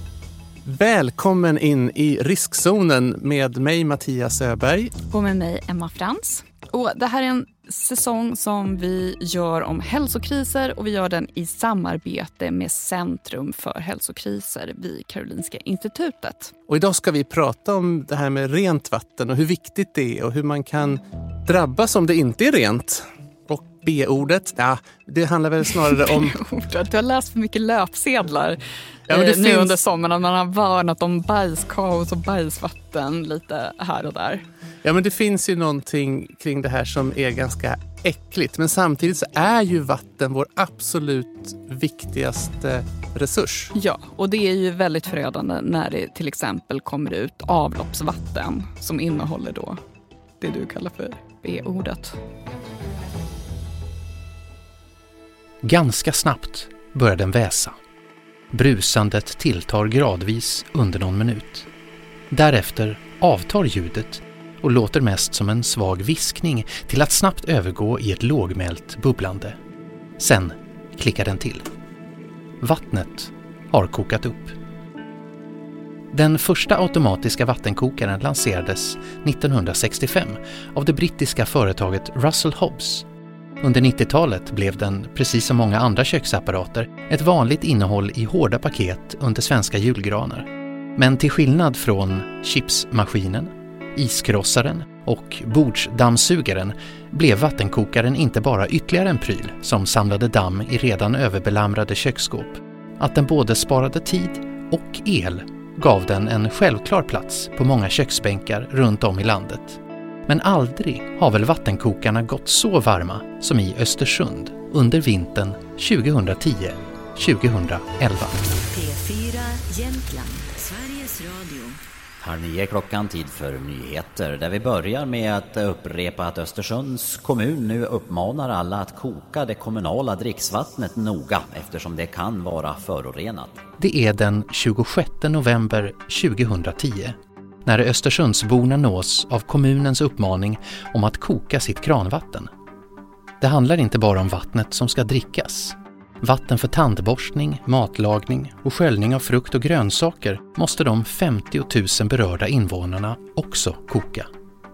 Välkommen in i riskzonen med mig Mattias Öberg. Och med mig Emma Frans. Och det här är en säsong som vi gör om hälsokriser och vi gör den i samarbete med Centrum för hälsokriser vid Karolinska institutet. Och idag ska vi prata om det här med rent vatten och hur viktigt det är och hur man kan drabbas om det inte är rent. B-ordet, ja, det handlar väl snarare om... Du har läst för mycket löpsedlar ja, eh, nu finns... under sommaren. Man har varnat om bajskaos och bajsvatten lite här och där. Ja, men det finns ju någonting kring det här som är ganska äckligt. Men samtidigt så är ju vatten vår absolut viktigaste resurs. Ja, och det är ju väldigt förödande när det till exempel kommer ut avloppsvatten som innehåller då det du kallar för B-ordet. Ganska snabbt börjar den väsa. Brusandet tilltar gradvis under någon minut. Därefter avtar ljudet och låter mest som en svag viskning till att snabbt övergå i ett lågmält bubblande. Sen klickar den till. Vattnet har kokat upp. Den första automatiska vattenkokaren lanserades 1965 av det brittiska företaget Russell Hobbs. Under 90-talet blev den, precis som många andra köksapparater, ett vanligt innehåll i hårda paket under svenska julgranar. Men till skillnad från chipsmaskinen iskrossaren och bordsdammsugaren blev vattenkokaren inte bara ytterligare en pryl som samlade damm i redan överbelamrade köksskåp. Att den både sparade tid och el gav den en självklar plats på många köksbänkar runt om i landet. Men aldrig har väl vattenkokarna gått så varma som i Östersund under vintern 2010-2011. P4 Jämtland, Sveriges Radio. Halv nio klockan, tid för nyheter. Där vi börjar med att upprepa att Östersunds kommun nu uppmanar alla att koka det kommunala dricksvattnet noga eftersom det kan vara förorenat. Det är den 26 november 2010 när Östersundsborna nås av kommunens uppmaning om att koka sitt kranvatten. Det handlar inte bara om vattnet som ska drickas Vatten för tandborstning, matlagning och sköljning av frukt och grönsaker måste de 50 000 berörda invånarna också koka.